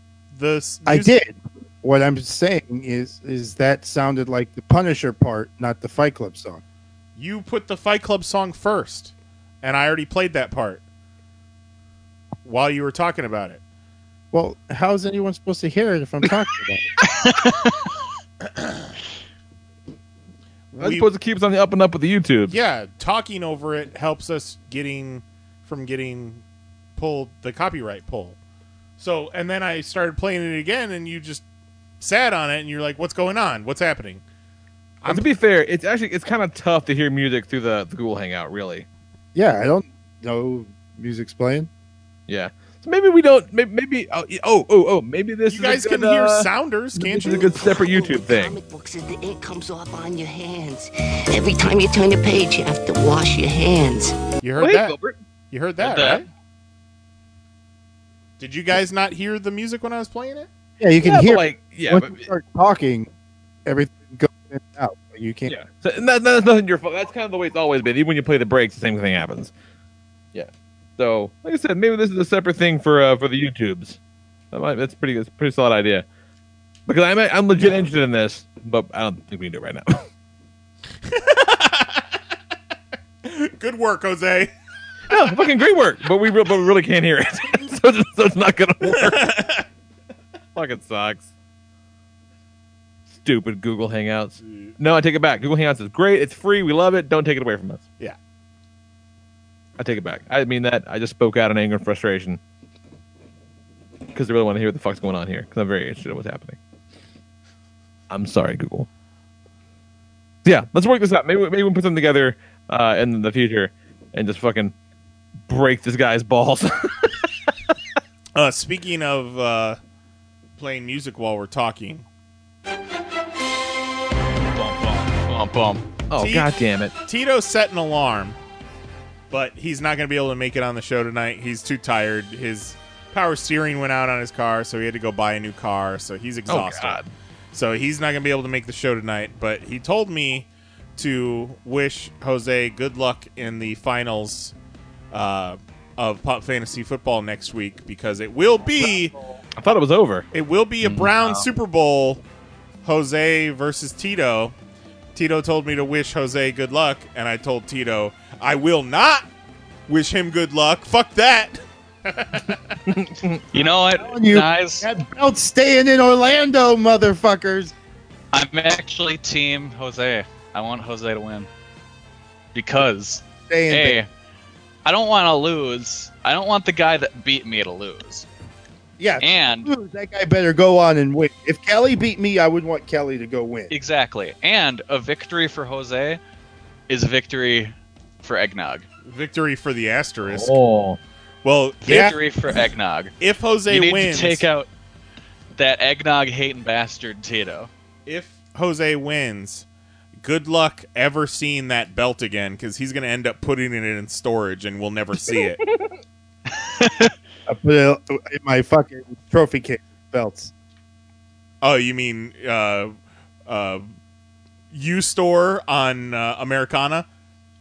this? I did. What I'm saying is, is that sounded like the Punisher part, not the Fight Club song. You put the Fight Club song first, and I already played that part while you were talking about it. Well, how is anyone supposed to hear it if I'm talking about it? I We- suppose it keeps on the up and up with the YouTube. yeah, talking over it helps us getting from getting pulled the copyright pull. So, and then I started playing it again, and you just sat on it, and you're like, "What's going on? What's happening?" And to be fair, it's actually it's kind of tough to hear music through the, the Google Hangout. Really. Yeah, I don't know music's playing. Yeah. So maybe we don't. Maybe. maybe oh, oh oh oh. Maybe this. You is a guys good, can hear uh, sounders, can't This is a good separate YouTube thing. Comic books is the ink comes off on your hands. Every time you turn the page, you have to wash your hands. You heard Wait, that? Gilbert. You heard that, Heard that. right? Did you guys not hear the music when I was playing it? Yeah, you can Yeah, but hear like yeah, once but, you start talking, everything goes in and out. You can't. yeah. So, and that, that's nothing your fault. That's kind of the way it's always been. Even when you play the breaks, the same thing happens. Yeah. So, like I said, maybe this is a separate thing for uh, for the YouTubes. That might, that's pretty. That's a pretty solid idea. Because I'm I'm legit interested in this, but I don't think we can do it right now. Good work, Jose. no, fucking great work, but we re- but we really can't hear it, so, it's, so it's not gonna work. fucking sucks. Stupid Google Hangouts. No, I take it back. Google Hangouts is great. It's free. We love it. Don't take it away from us. Yeah. I take it back. I mean that. I just spoke out in anger and frustration because I really want to hear what the fuck's going on here because I'm very interested in what's happening. I'm sorry, Google. Yeah, let's work this out. Maybe maybe we'll put something together uh, in the future and just fucking break this guy's balls. Uh, speaking of uh, playing music while we're talking, Bum, bum, bum, bum. Oh See? god damn it! Tito set an alarm, but he's not going to be able to make it on the show tonight. He's too tired. His power steering went out on his car, so he had to go buy a new car. So he's Oh exhausted. god. So he's not going to be able to make the show tonight, but he told me to wish Jose good luck in the finals uh, of Pop Fantasy Football next week because it will be I thought it was over. it will be a Brown Super Bowl Jose versus Tito. Tito told me to wish Jose good luck, and I told Tito I will not wish him good luck. Fuck that. You know what, you. guys? That belt's staying in Orlando, motherfuckers. I'm actually Team Jose. I want Jose to win because Staying hey, there. I don't want to lose. I don't want the guy that beat me to lose. Yeah, And lose, that guy better go on and win. If Kelly beat me, I would want Kelly to go win. exactly. And a victory for Jose is a victory for Eggnog. Victory for the asterisk. Oh, Well, Yeah. Victory for Eggnog. if Jose you need wins, to take out that Eggnog hating bastard Tito. if Jose wins, good luck ever seeing that belt again because he's going to end up putting it in storage and we'll never see it. I put it in my fucking trophy case belts. oh, you mean uh, uh, U store on uh, Americana?